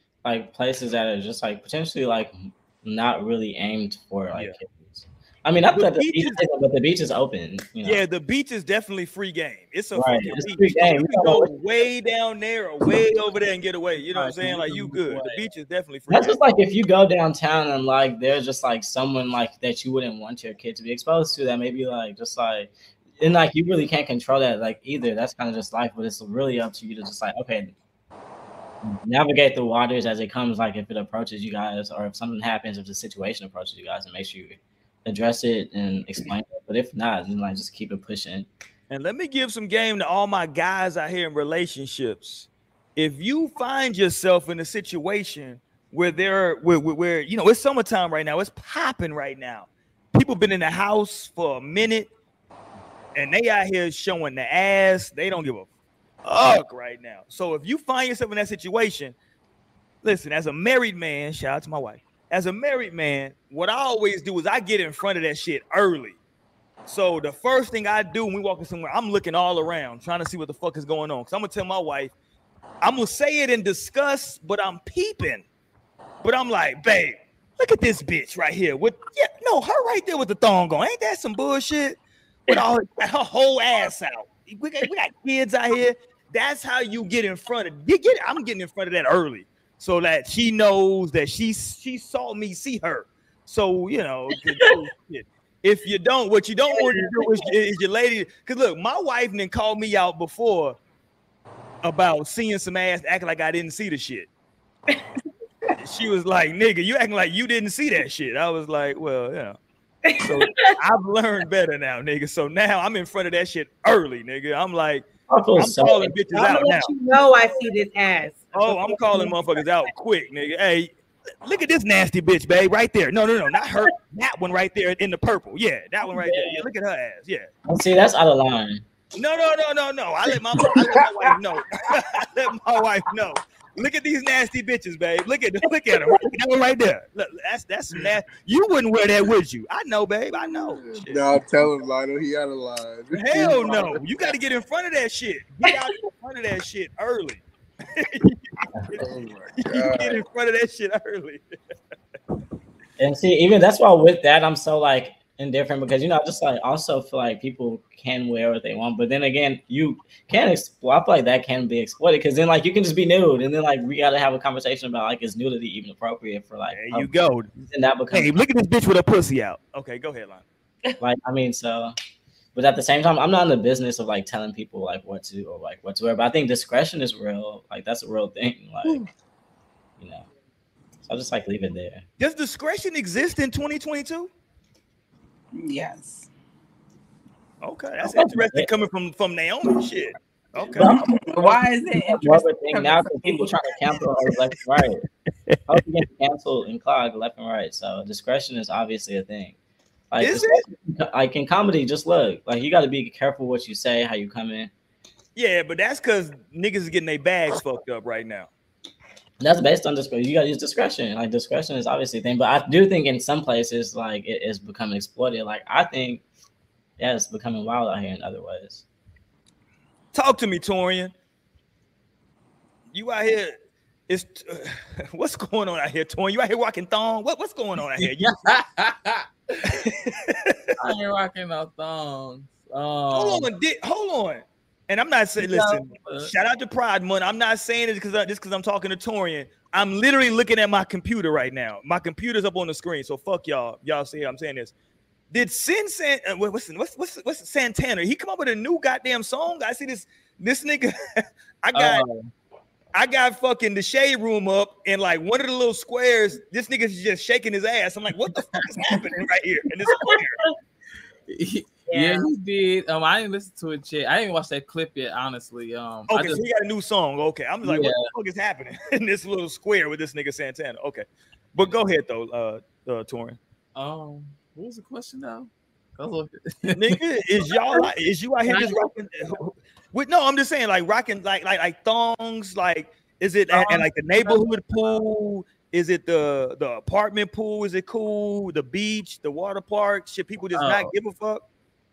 like places that are just like potentially like not really aimed for like Yeah. Kids. I mean, not The the beach beach, is- but the beach is open. You know? Yeah, the beach is definitely free game. It's a Right, fucking it's beach. free game. You You can go way down there or way over there and get away. You know what I'm saying? Like you you good. can The beach is definitely free. That's game. just like if you go downtown and like there's just like someone like that you wouldn't want your kid to be exposed to that maybe like just like and like you really can't control that like either. That's kind of just life, but it's really up to you to just like okay, navigate the waters as it comes. Like if it approaches you guys, or if something happens, if the situation approaches you guys, and make sure you address it and explain it. But if not, then like just keep it pushing. And let me give some game to all my guys out here in relationships. If you find yourself in a situation where there, where, where, where you know it's summertime right now, it's popping right now. People been in the house for a minute, and they out here showing the ass. They don't give a fuck right now. So if you find yourself in that situation, listen. As a married man, shout out to my wife. As a married man, what I always do is I get in front of that shit early. So the first thing I do when we walking somewhere, I'm looking all around, trying to see what the fuck is going on. Cause I'm gonna tell my wife, I'm gonna say it in disgust, but I'm peeping. But I'm like, babe, look at this bitch right here. With yeah, no, her right there with the thong on. Ain't that some bullshit? With all her whole ass out. We got, we got kids out here. That's how you get in front of you get. I'm getting in front of that early, so that she knows that she she saw me see her. So you know, if you don't, what you don't want to do is, is your lady. Because look, my wife didn't call me out before about seeing some ass acting like I didn't see the shit. she was like, "Nigga, you acting like you didn't see that shit." I was like, "Well, yeah." So I've learned better now, nigga. So now I'm in front of that shit early, nigga. I'm like, I feel I'm so calling bitches I'm out gonna now. you know I see this ass. Oh, I'm calling motherfuckers out quick, nigga. Hey, look at this nasty bitch, babe, right there. No, no, no, not her. That one right there in the purple. Yeah, that one right there. Yeah, look at her ass. Yeah. Oh, see, that's out of line. No, no, no, no, no. I let my, I let my wife know. I let my wife know. Look at these nasty bitches, babe. Look at look at them. That one right there. Look, that's that's nasty. You wouldn't wear that, would you? I know, babe. I know. Shit. No, tell him, Lionel. He out of line. Hell no. You got to get in front of that shit. Get out in front of that shit early. Oh you get in front of that shit early. And see, even that's why with that, I'm so like indifferent because you know, I just like also feel like people can wear what they want, but then again, you can exploit. I feel like that can be exploited because then like you can just be nude, and then like we got to have a conversation about like is nudity even appropriate for like There you go. and that becomes Hey, look at this bitch with a pussy out. Okay, go ahead, line. like I mean, so but at the same time, I'm not in the business of like telling people like what to or like what to wear. But I think discretion is real. Like that's a real thing. Like you know, so I'll just like leave it there. Does discretion exist in 2022? Yes. Okay, that's interesting coming from from Naomi. Shit. Okay. Why is it It's more of a interesting? thing now because people trying to cancel us left and right. Hoes are getting canceled and clogged left and right. So discretion is obviously a thing. Like, Is it? Like in comedy, just look. Like you got to be careful what you say, how you come in. Yeah, but that's because niggas is getting their bags fucked up right now. That's based on discretion. You got to use discretion. Like discretion is obviously a thing, but I do think in some places like it is becoming exploited. Like I think, yeah, it's becoming wild out here in other ways. Talk to me, Torian. You out here? It's what's going on out here, Torian? You out here walking thong? What what's going on out here? You, I ain't rocking no thongs. Um, hold on, di- hold on. And I'm not saying, listen. Shout out to Pride Month. I'm not saying it because just because I'm talking to Torian. I'm literally looking at my computer right now. My computer's up on the screen. So fuck y'all. Y'all see I'm saying this. Did Sin San uh, what's what's what's what's Santana? He come up with a new goddamn song. I see this this nigga. I got uh, I got fucking the shade room up and like one of the little squares. This nigga's just shaking his ass. I'm like, what the fuck is happening right here in this square? yeah, he did. Um, I didn't listen to it yet. I didn't watch that clip yet, honestly. Um, I Okay, just, so he got a new song. Okay, I'm like, what the fuck is happening in this little square with this nigga Santana? Okay, but go ahead though, uh, uh Torian. um, what was the question now? Nigga, is y'all is you out here just rocking? With no, I'm just saying like rocking like like like thongs. Like, is it at, at, like the neighborhood pool? Is it the the apartment pool? Is it cool? The beach, the water park? Should people just not Oh. give a fuck?